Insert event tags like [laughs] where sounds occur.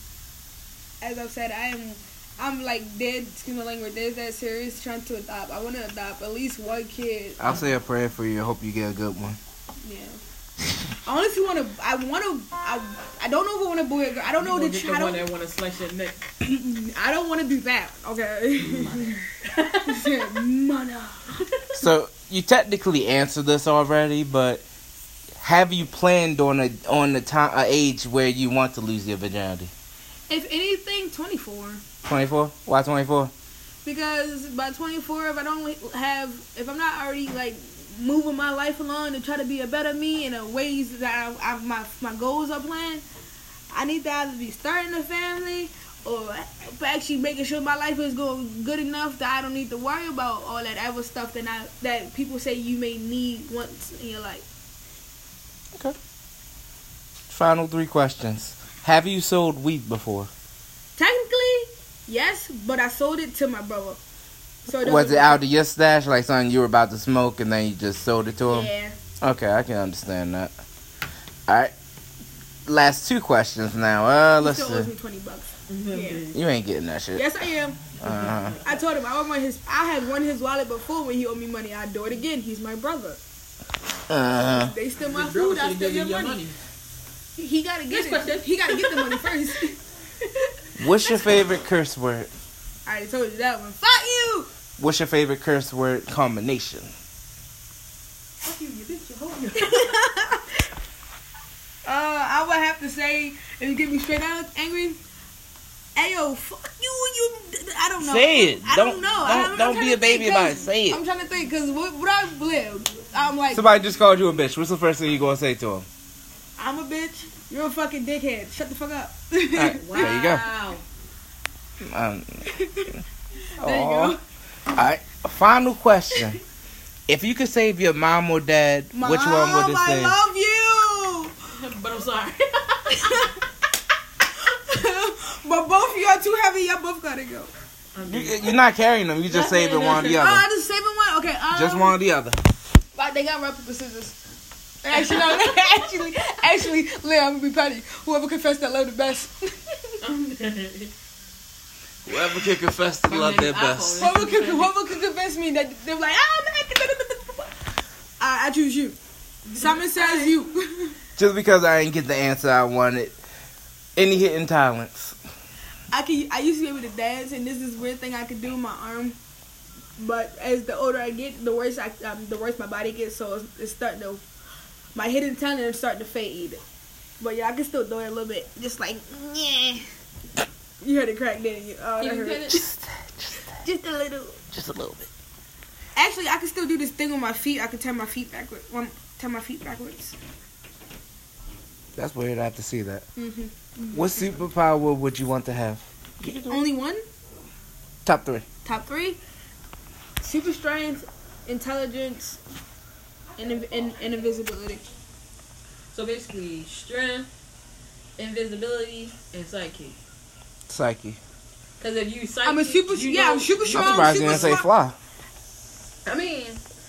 as I've said, I am, I'm like dead. Excuse my language. There's that serious trying to adopt. I want to adopt at least one kid. I'll say a prayer for you. I hope you get a good one. [laughs] Yeah. I honestly want to. I want to. I, I don't know if I want a boy or girl. I don't know You the. gonna get Ch- I one don't. that want to slash your [laughs] neck. I don't want to do that. Okay. [laughs] [laughs] Mother. So you technically answered this already, but have you planned on a on the time a age where you want to lose your virginity? If anything, 24. Twenty four? Why twenty four? Because by 24, if I don't have, if I'm not already like moving my life along to try to be a better me in a ways that I, I my my goals are planned, I need to either be starting a family or actually making sure my life is going good enough that I don't need to worry about all that other stuff that I, that people say you may need once in your life. Final three questions. Have you sold weed before? Technically, yes, but I sold it to my brother. So doesn't- Was it out of your stash, like something you were about to smoke, and then you just sold it to him? Yeah. Okay, I can understand that. All right, last two questions now. Uh, He let's still owes me see. 20 bucks. Mhm. You ain't getting that shit. Yes, I am. Uh-huh. I told him I want his. I had won his wallet before when he owed me money. I do it again. He's my brother. Uh-huh. They steal my Your brother food. I should've steal given your you money. He gotta get Next it. question. He gotta get the money first. [laughs] What's your favorite curse word? I already told you that one. Fuck you. [laughs] What's your favorite curse word combination? Fuck you, you bitch, you hoe. Uh, I would have to say if you get me straight out angry. Ayo, fuck you. You. I don't know. Say it. I Don't- don't, know. I- don't- I'm don't trying be a to baby think, about it. 'cause Say it. I'm trying to think because what, what I've lived, I'm like Somebody just called you a bitch. What's the first thing you gonna say to him? I'm a bitch. You're a fucking dickhead. Shut the fuck up. [laughs] Alright. Wow. There you go. [laughs] Um, go. All right. Final question. if you could save your mom or dad, Mom, which one would it I save? [laughs] love you. But I'm sorry. but both of y'all too heavy. Y'all both gotta go. You, you're not carrying them. You just saving one or the Oh, I other. just saving one. Okay. Um, Just one or the other. But they got rock paper scissors. Actually, no, [laughs] actually, actually, Leah, I'm gonna be petty. Whoever confessed that love the best. [laughs] Whoever can confess to love their best. whoever could, whoever could convince me that they were like, oh man, [laughs] I, I choose you. Simon says you. [laughs] Just because I didn't get the answer I wanted. Any hidden talents? I can. I used to be able to dance, and this is weird thing I could do with my arm. But as the older I get, the worse I, um, the worse my body gets. So it's, it's starting to, my hidden talent is starting to fade. But yeah, I can still do it a little bit, just like yeah. You heard it crack, didn't you? Oh, that You hurt. did [laughs] it. Just a little. Just a little bit. Actually, I can still do this thing with my feet. I can turn my feet backwards. One, turn my feet backwards. That's weird. I have to see that. hmm What superpower would you want to have? Mm-hmm. Only one. Top three. Top three. Super strength, intelligence, and, inv- and, and invisibility. [laughs] So basically, strength, invisibility, and psyche. Psyche. Because if you psyche, I'm a super. you yeah, know- I'm super you I'm strong. surprised you super didn't say smart. fly. I mean,